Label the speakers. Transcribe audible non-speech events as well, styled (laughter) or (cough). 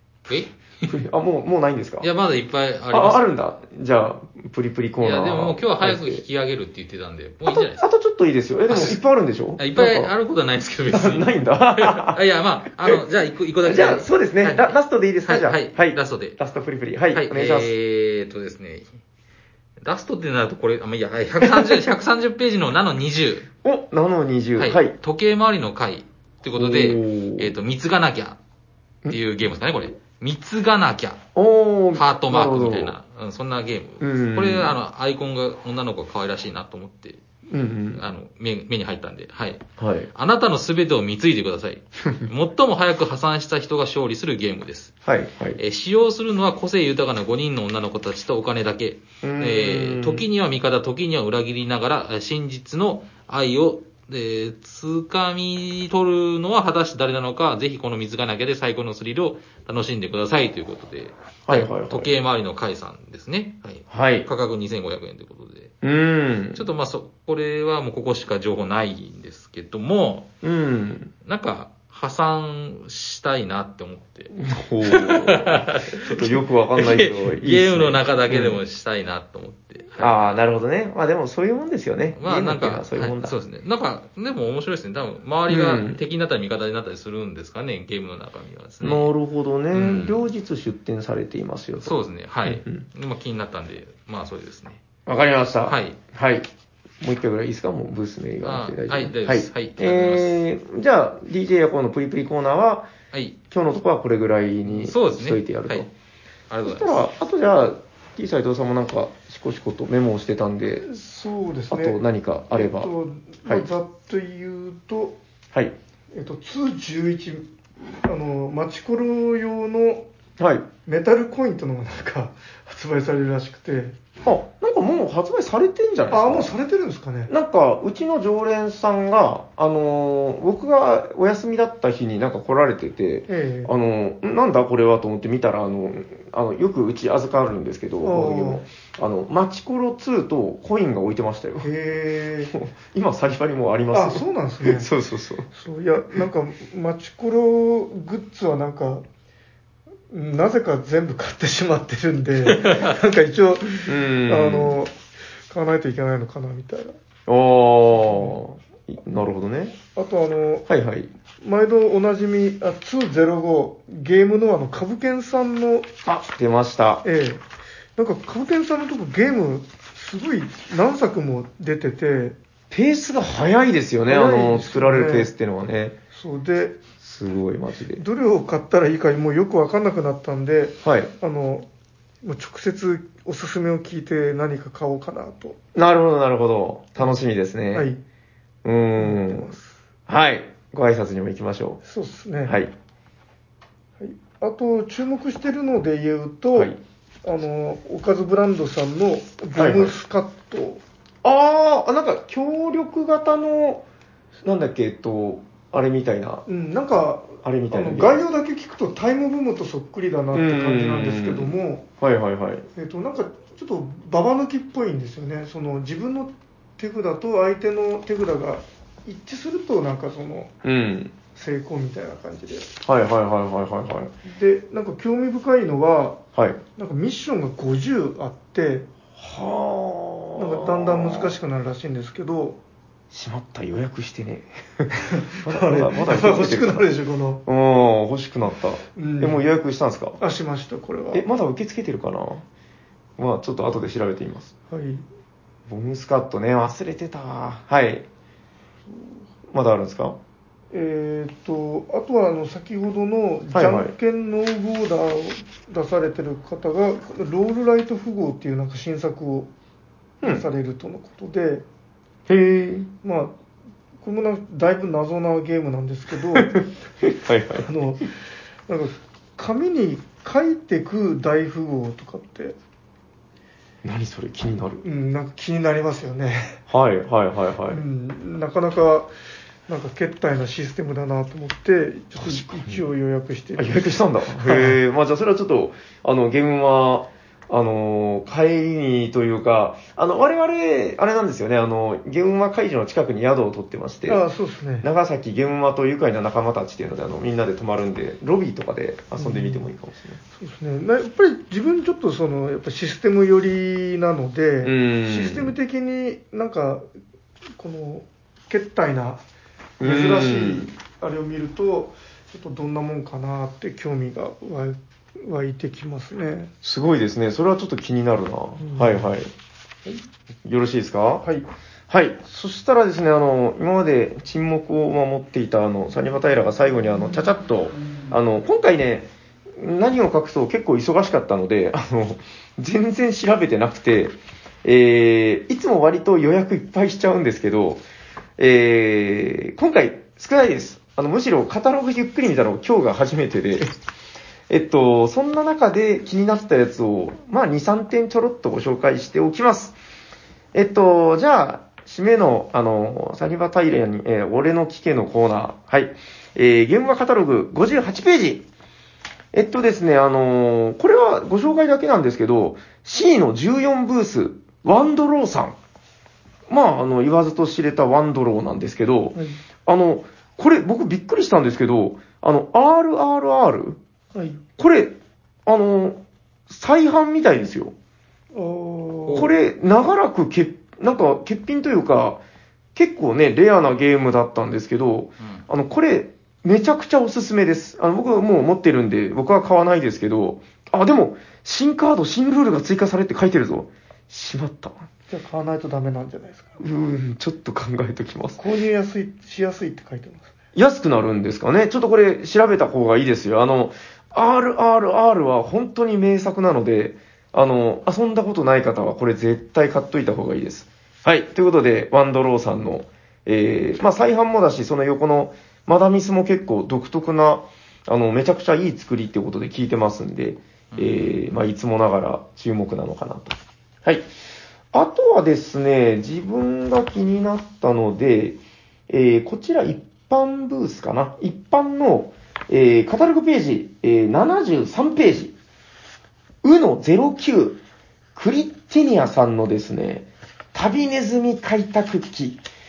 Speaker 1: え (laughs)
Speaker 2: プリあ、もう、もうないんですか
Speaker 1: いや、まだいっぱいあります。
Speaker 2: あ、あるんだ。じゃあ、プリプリコー
Speaker 1: い
Speaker 2: ナー。
Speaker 1: や、でももう今日は早く引き上げるって言ってたんで、もういい
Speaker 2: あ
Speaker 1: んじゃないです
Speaker 2: と、あとちょっといいですよ。え、でもいっぱいあるんでしょ
Speaker 1: か。いっぱいあ
Speaker 2: る。
Speaker 1: ることはないですけど、別
Speaker 2: なんか
Speaker 1: に。
Speaker 2: (laughs) ないんだ。
Speaker 1: あいや、まあ、あの、じゃあ、一個、一個だけ。
Speaker 2: じゃあ、そうですね。
Speaker 1: はい
Speaker 2: ララストでいいですか、
Speaker 1: はい
Speaker 2: じゃあ。
Speaker 1: はいラストで
Speaker 2: ラストプリプリ。はい、
Speaker 1: はい、
Speaker 2: お願いします。
Speaker 1: えーっとですね。ラストってなると、これ、あ、まあいいや、はい130、130ページの7の20。
Speaker 2: お、7の20。はい。
Speaker 1: 時計回りの回。ということで、え
Speaker 2: おー
Speaker 1: ーっと、貢がなきゃ。っていうゲームですかね、これ。貢がなきゃ。
Speaker 2: お
Speaker 1: ハートマークみたい。
Speaker 2: る
Speaker 1: な、うん、そんなゲー
Speaker 2: うん
Speaker 1: ム。これ、あの、アイコンが、女の子が可愛らしいなと思って、
Speaker 2: ほどうん
Speaker 1: あの、目目に入ったんで、はい。
Speaker 2: うん。はい。
Speaker 1: あなたのすべてを貢いでくださ
Speaker 2: (laughs)
Speaker 1: い。最も早く破産した人が勝利するゲームです。
Speaker 2: はい。はい。
Speaker 1: えー使用するのは個性豊かな5人の女の子たちとお金だけ。
Speaker 2: うーん
Speaker 1: えー時には味方、時には裏切りながら、えー真実の愛をで、掴み取るのは果たして誰なのか、ぜひこの水がなきで最高のスリルを楽しんでくださいということで、
Speaker 2: はいはいはい
Speaker 1: 時計回りの回さんですね。はい。
Speaker 2: はい。
Speaker 1: 価格2500円ということで。
Speaker 2: うん。
Speaker 1: ちょっとまあそ、これはもうここしか情報ないんですけども、 (laughs)
Speaker 2: うん。
Speaker 1: なんか破産したいなって思って。
Speaker 2: ほう。ちょっとよくわかんないけど、いいっすね
Speaker 1: ゲームの中だけでもしたいなと思って。は
Speaker 2: ああ、なるほどね。まあでもそういうもんですよね
Speaker 1: い。まあなん
Speaker 2: ゲーム
Speaker 1: か、
Speaker 2: っていうのはそういうもん
Speaker 1: は
Speaker 2: だ。
Speaker 1: いそうですね。なんか、でも面白いですね。多分、周りが
Speaker 2: うん
Speaker 1: 敵になったり味方になったりするんですかね、ゲームの中身はですね。
Speaker 2: なるほどね、
Speaker 1: うん
Speaker 2: 両日出店されていますよと。
Speaker 1: そうですね。はい。
Speaker 2: うん
Speaker 1: まあ気になったんで、まあそれですね。
Speaker 2: わかりました。
Speaker 1: はい。
Speaker 2: はい。もう一回ぐらいいいですかもうブース名言わなくて大丈夫。
Speaker 1: あはい大丈夫ですはい
Speaker 2: えー、じゃあ、DJ やこのプリプリコーナーは、
Speaker 1: はい。
Speaker 2: 今日のとこはこれぐらいにし
Speaker 1: そうですね。
Speaker 2: といてやると。
Speaker 1: はい。ありがとうご
Speaker 2: そし
Speaker 1: ざ
Speaker 2: た
Speaker 1: います。
Speaker 2: ら、あとじゃあ、T 斎藤さんもなんか、しこしことメモをしてたんで、
Speaker 3: そうです
Speaker 2: あ
Speaker 3: ね。
Speaker 2: と何かあれば。
Speaker 3: えっとま
Speaker 2: は
Speaker 3: あ
Speaker 2: い
Speaker 3: ざっと言うと、
Speaker 2: はい。
Speaker 3: えっと、211、あの、マチコロ用の
Speaker 2: はい。
Speaker 3: メタルコインというのがなんか (laughs) 発売されるらしくて、
Speaker 2: あ、なんかもう発売されてんじゃないですか
Speaker 3: あ、もうされてるんですかね。
Speaker 2: なんか、うちの常連さんが、あのー僕がお休みだった日になんか来られてて、
Speaker 3: ええ
Speaker 2: あのーんなんだこれはと思って見たら、あのあの、よくうち預かるんですけど、
Speaker 3: おー
Speaker 2: この時もあの、マチコロ2とコインが置いて
Speaker 3: (laughs)
Speaker 2: ましたよ。
Speaker 3: へえ。
Speaker 2: 今、サリファリもあり
Speaker 3: あ、
Speaker 2: ます
Speaker 3: そ
Speaker 2: よ。
Speaker 3: うなんですね。
Speaker 2: (laughs) そうそうそう。
Speaker 3: そういやなんかマチコログッズはなんかなぜか全部買ってしまってるん
Speaker 2: (laughs)
Speaker 3: でなんか一応あ
Speaker 2: ん
Speaker 3: の買わないといけないのかなみたいな
Speaker 2: あー、なるほどね。
Speaker 3: あとあの
Speaker 2: はいはい。
Speaker 3: 毎度おなじみあ205ゲームのあの株券さんの
Speaker 2: あ、出ました。
Speaker 3: ええなんか株券さんのとこゲームすごい何作も出てて
Speaker 2: ペースが早いですよね、あ
Speaker 3: 早いですよ
Speaker 2: の、
Speaker 3: ね
Speaker 2: 作られるペースっていうのはね。
Speaker 3: そうです
Speaker 2: ごい、マジで。
Speaker 3: どれを買ったらいいかもうよく分かんなくなったんで
Speaker 2: はい。
Speaker 3: あの、もう直接おすすめを聞いて何か買おうかなと。
Speaker 2: なるほど、なるほど。楽しみですね。
Speaker 3: はい。
Speaker 2: うーん。はい。ご挨拶にも行きましょ
Speaker 3: そうです
Speaker 2: う。
Speaker 3: ね。
Speaker 2: は。
Speaker 3: はいあと、注目してるので言うと、
Speaker 2: はい
Speaker 3: あの、おかずブランドさんのゴムスカット。
Speaker 2: あーあ、なんか協力型の、なんだっけ、えっと、あれみたいな、
Speaker 3: うん、なんか、
Speaker 2: あれみた
Speaker 3: あ
Speaker 2: いな。
Speaker 3: の概要だけ聞くとタイムブームとそっくりだなって感じなんですけども、
Speaker 2: はいはいはい。
Speaker 3: えっと、なんかちょっとババ抜きっぽいんですよね。その自分の手札と相手の手札が一致すると、なんかその
Speaker 2: うん。
Speaker 3: 成功みたいな感じで。
Speaker 2: はいはいはいはいはいはい。
Speaker 3: でなんか興味深いのは
Speaker 2: はい。
Speaker 3: なんかミッションが50あって
Speaker 2: は
Speaker 3: なんかだんだん難しくなるらしいんですけど。
Speaker 2: しまった、予約して (laughs) ね
Speaker 3: あれ、やっぱ欲しくなるでしょこの
Speaker 2: うん、欲しくなった。
Speaker 3: うん
Speaker 2: え、もう予約したんですか
Speaker 3: あしましたこれは
Speaker 2: え、まだ受け付けてるかなまあ、ちょっと後で調べてみます。
Speaker 3: はい
Speaker 2: ボムスカットね、忘れてた。はい。まだあるんですか
Speaker 3: えー、とあとはあの先ほどのじ
Speaker 2: はい
Speaker 3: ゃ
Speaker 2: はい
Speaker 3: んけんノーボーダーを出されてる方が、ロールライト富豪っていうなんか新作を出されるとのことで、
Speaker 2: へえ。
Speaker 3: まあこれもなだいぶ謎なゲームなんですけ
Speaker 2: (laughs)
Speaker 3: ど
Speaker 2: はいはい。
Speaker 3: あの、なんか、紙に書いてく大富豪とかって、
Speaker 2: 何それ気になる。
Speaker 3: うん、なんか気になりますよね。
Speaker 2: はいはいはいは
Speaker 3: う
Speaker 2: い。
Speaker 3: ん、なかなか、なんか、決済なシステムだなと思って、ちょ
Speaker 2: 確か
Speaker 3: っと
Speaker 2: に
Speaker 3: 一応予約して
Speaker 2: あ、予約したんだ。 (laughs) へえ。まあじゃあそれはちょっと、あの、ゲームは、あのー、帰りにというか、あの、我々、あれなんですよね、あの、ゲームは会場の近くに宿を取ってまして、
Speaker 3: あそうですね。
Speaker 2: 長崎ゲームマと愉快な仲間たちっていうので、あの、みんなで泊まるんで、ロビーとかで遊んでみてもいいかもしれない。
Speaker 3: そうですね。なやっぱり自分ちょっとその、やっぱシステム寄りなので、
Speaker 2: うん
Speaker 3: システム的になんか、この、決済な、珍
Speaker 2: う
Speaker 3: しい
Speaker 2: ん
Speaker 3: あれを見ると、ちょっとどんなもんかなって興味が湧い湧いてきますね。
Speaker 2: すごいですね。それはちょっと気になるな。
Speaker 3: ん
Speaker 2: はいはい。よろしいですか
Speaker 3: は
Speaker 2: はい。
Speaker 3: い。
Speaker 2: そしたらですね、あの、今まで沈黙を守っていた、あの、サニバタイラが最後に、あの、ちゃちゃっと、あの、今回ね、何を隠そう結構忙しかったので、あの、全然調べてなくて、えー、いつも割と予約いっぱいしちゃうんですけど、えー、今回少ないです。あの、むしろカタログゆっくり見たの今日が初めてで、えっと、そんな中で気になったやつを、まあ、2、3点ちょろっとご紹介しておきます。えっと、じゃあ、締めの、あの、サニバタイラに、えー俺の危険のコーナー。はい。えー、ゲームマカタログ58ページ。えっとですね、あのーこれはご紹介だけなんですけど、C の14ブース、ワンドローさん。まあ、あの、言わずと知れたワンドローなんですけど、
Speaker 3: はい
Speaker 2: あの、これ僕びっくりしたんですけど、あの、RRR?
Speaker 3: はい。
Speaker 2: これ、あの、再販みたいですよ。
Speaker 3: おー
Speaker 2: これ、長らく欠、なんか、欠品というか、結構ね、レアなゲームだったんですけど、
Speaker 1: うん
Speaker 2: あの、これ、めちゃくちゃおすすめです。あの、僕はもう持ってるんで、僕は買わないですけど、あ、でも、新カード、新ルールが追加されって書いてるぞ。しまった。
Speaker 3: じゃあ買わないとダメなんじゃないですか。
Speaker 2: うーん、ちょっと考えときます。
Speaker 3: 購入やすい、しやすいって書いてますね。
Speaker 2: 安くなるんですかね。ちょっとこれ調べた方がいいですよ。あの、RRR は本当に名作なので、あの、遊んだことない方はこれ絶対買っといた方がいいです。はい。ということで、ワンドローさんの、えー、まあ再販もだし、その横のマダミスも結構独特な、あの、めちゃくちゃいい作りってことで聞いてますんで、えー、まあいつもながら注目なのかなと。はい。あとはですね、自分が気になったので、えーこちら一般ブースかな。一般の、えーカタログページ、えー73ページ。うの09、クリッティニアさんのですね、旅ネズミ開拓記。